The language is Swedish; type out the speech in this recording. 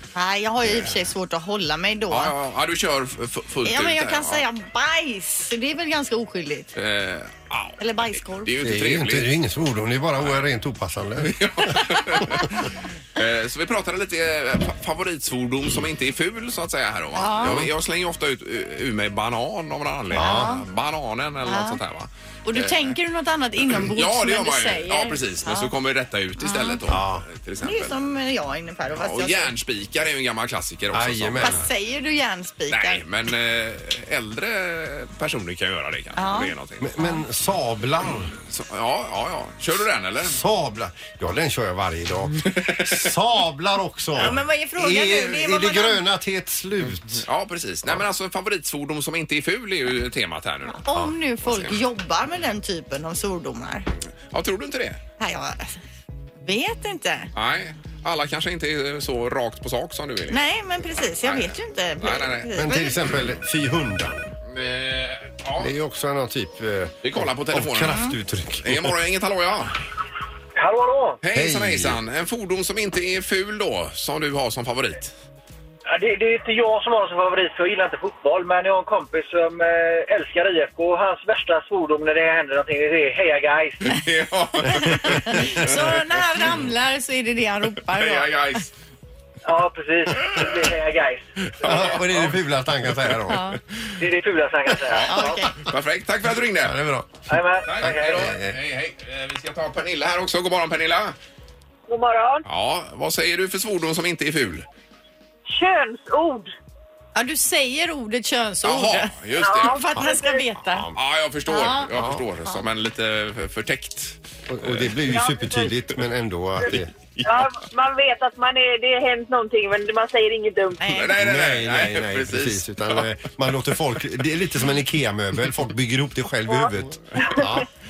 Nej, jag har ju i och för sig svårt att hålla mig då. Ja, ja, ja du kör f- f- fullt Ja, ut men jag där, kan ja. säga bajs. Det är väl ganska oskyldigt. Eh, ja. Eller bajskorv. Det är ju inte Det är ju inte, det är trevligt. ingen svordom, det är bara rent opassande. Eh, Så vi pratade lite eh, fa- favoritsvordom som inte är ful så att säga här då. va? Jag, jag slänger ju ofta ut u- ur mig banan av någon anledning. Bananen eller något sånt här va. Och du tänker du något annat inombords Ja, det gör men du man ju. säger? Ja, precis. Men så kommer detta ut istället då. eh, Till Det är ju exempel. som eh, jag ungefär. Och Ja, fast, och jag, järnspikar är ju en gammal klassiker också. som- Jajamän. fast säger du järnspikar? Nej, men eh, äldre personer kan göra det kanske. om Det är någonting. Men, men sablar, Så, ja, ja, ja. Kör du den eller? sablar. Ja, den kör jag varje dag. Sablar också. Ja, men vad är frågan nu? är, Det är är vad det man- gröna till ett slut? Ja, precis. Nej, men alltså favoritsvordom som inte är ful är ju temat här nu då. Om nu folk jobbar med den typen av svordomar. Ja, tror du inte det? Nej, jag vet inte. Nej, alla kanske inte är så rakt på sak som du vill. Nej, men precis. Jag Typ. Nej. vet ju inte. Nej, nej, nej. Men till exempel fy hundan. Eh, ja. Det är ju också en annan typ eh, Vi kollar på telefonen. av kraftuttryck. Det är morgon, inget hallå ja. Hallå, hallå! Hejsan Hej. hejsan. En fordon som inte är ful då, som du har som favorit. Ja, Det, det är inte jag som har som favorit, för jag gillar inte fotboll. Men jag har en kompis som eh, älskar IFK och hans värsta svordom när det händer någonting det är Heja guys! ja, Så när han ramlar så är det det han ropar ja, då? guys. Ja, precis. Det blir Heja guys. Ja, och det är det fulaste han kan säga då. Det är det fulaste han kan säga. Ja, okej. Perfekt, tack för att du Ja, det ringde. är bra. Jajamän. Tack, Okej. hej då. Hej, hej. Eh, Vi ska ta Pernilla här också. God morgon Pernilla. God morgon. Ja, vad säger du för svordom som inte är ful? Könsord. Ja, du säger ordet könsord. Jaha, just Ja, det. för att man ska veta. Ja, jag förstår. Ja. Jag förstår. Som en lite förtäckt. Och, och det blir ju supertydligt men ändå att det... Ja, man vet att man är, det har hänt någonting men man säger inget dumt. Nej, Nej. nej, nej. Nej, nej, nej, precis. Utan eh, man låter folk... Det är lite som en IKEA-möbel. Folk bygger ihop det själv i huvudet. Ja.